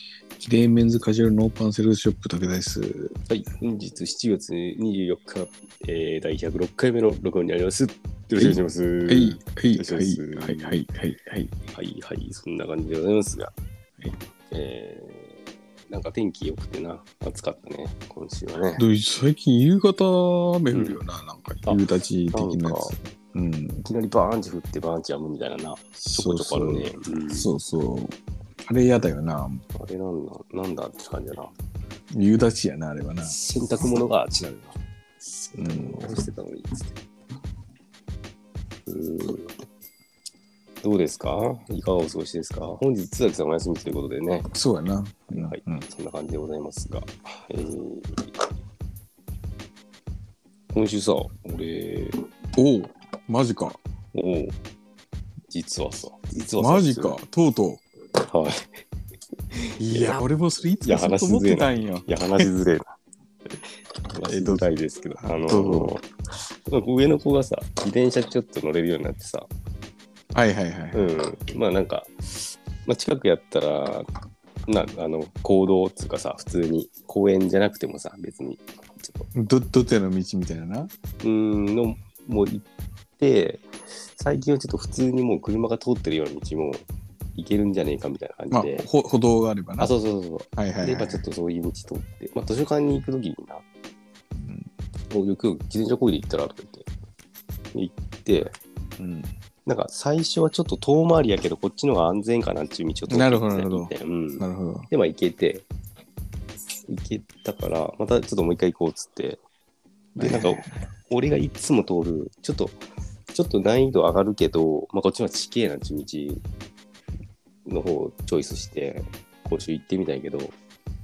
キレイメンズカジュアルノーパンセルショップ武田です。はい、本日7月24日、えー、第106回目の録音になります。よろしくお願いします。ははい、はおい、は願いしまいす、はい、はい、はい、はい。はい、はい、そんな感じでございますが、いえー、なんか天気良くてな、暑かったね、今週はね。どう最近夕方雨降るよな、なんかあ夕立ちな的んなやか、つ。うん。いきなりバーンチ降ってバーンチやむみたいなな、ちょそこちうょこあそるうね。。うんそうそう。あれ嫌だよな。あれなんだ、なんだって感じだ夕立ちやな、あれはなな。。洗濯物が違うな。う干ん。してたのにっつって。うーんどうですかいかがお過ごしですか本日、津崎さんお休みということでね、そうやな。うんはいうんそんな感じでございますが、えー今週さ、俺、おお、マジか。おう実はさ、実はさ、マジか。とうとはい。う。いや、俺もそれいつかそうと思ってたんよ。いや、話しづれえな。話しづらいですけど、あのどー上の子がさ、自転車ちょっと乗れるようになってさ、はいはいはい。うん、まあなんか、まあ、近くやったらなあの行動っつうかさ普通に公園じゃなくてもさ別にちょっど、どての道みたいなな。とうんのもう行って最近はちょっと普通にもう車が通ってるような道も行けるんじゃねえかみたいなま感あじで、、ほ歩道があればあな。そうそうそうそう、はいはいで、はまあ、いちょ。っとそういう道通って、まあ、図書館に行く時になうんもうよくよく自転車こいで行ったらとか言って行ってうんなんか最初はちょっと遠回りやけどこっちの方が安全かなっていう道を通ってなるほど行ってたなるほどみたいうん、なるほど。で、まあ、行けて、行けたから、またちょっともう一回行こうっつって、で、なんか はいはい、俺がいつも通る、ちょっと、ちょっと難易度上がるけど、まあ、こっちは地形な地道の方をチョイスして、講習行ってみたいけど、